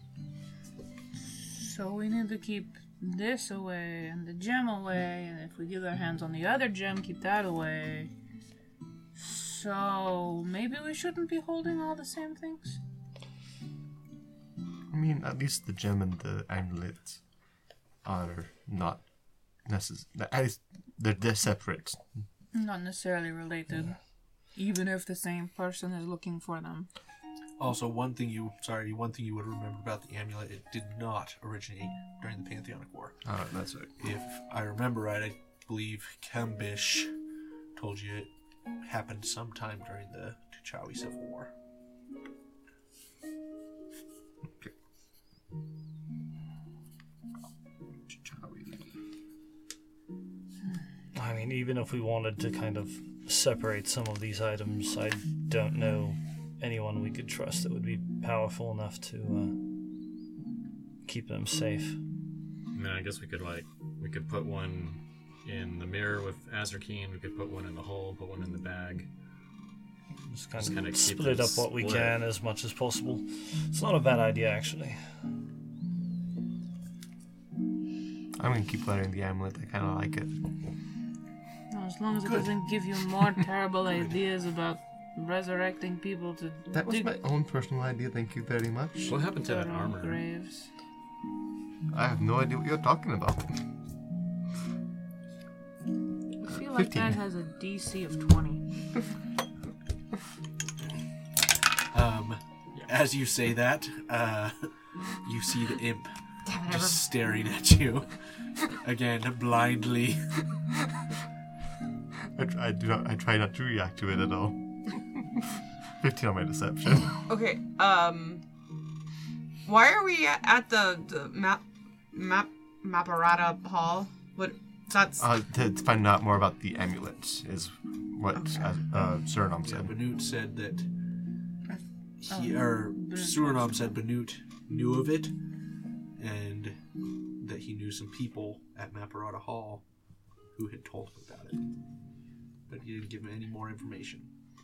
So we need to keep this away and the gem away, and if we get our hands on the other gem, keep that away. So maybe we shouldn't be holding all the same things. I mean, at least the gem and the amulet are not necessary. At least they're, they're separate. Not necessarily related, even if the same person is looking for them. Also, one thing you sorry, one thing you would remember about the amulet, it did not originate during the Pantheonic War. Uh, that's right. If I remember right, I believe Kambish told you it happened sometime during the T'Chawi Civil War. I mean, even if we wanted to kind of separate some of these items, I don't know anyone we could trust that would be powerful enough to uh, keep them safe. I mean, I guess we could like we could put one in the mirror with Azrakeen. We could put one in the hole. Put one in the bag. Just kind Just kinda of keep split them up what we split. can as much as possible. It's not a bad idea, actually. I'm gonna keep wearing the amulet. I kind of like it. No, as long as it doesn't give you more terrible ideas about resurrecting people to That was dig my own personal idea. Thank you very much. What happened to their that own armor? graves. I have no idea what you're talking about. I Uh, feel like 15. that has a DC of 20. Um, As you say that, uh, you see the imp just staring at you again blindly. I, tr- I do not. I try not to react to it at all. Fifteen on my deception. Okay. Um. Why are we a- at the the map map maparata hall? What? That's Uh, to, to find out more about the amulet is what uh, uh, Surinam Yeah, said. Benute said that he or Surinam said Benute knew of it and that he knew some people at Maparata Hall who had told him about it. But he didn't give him any more information.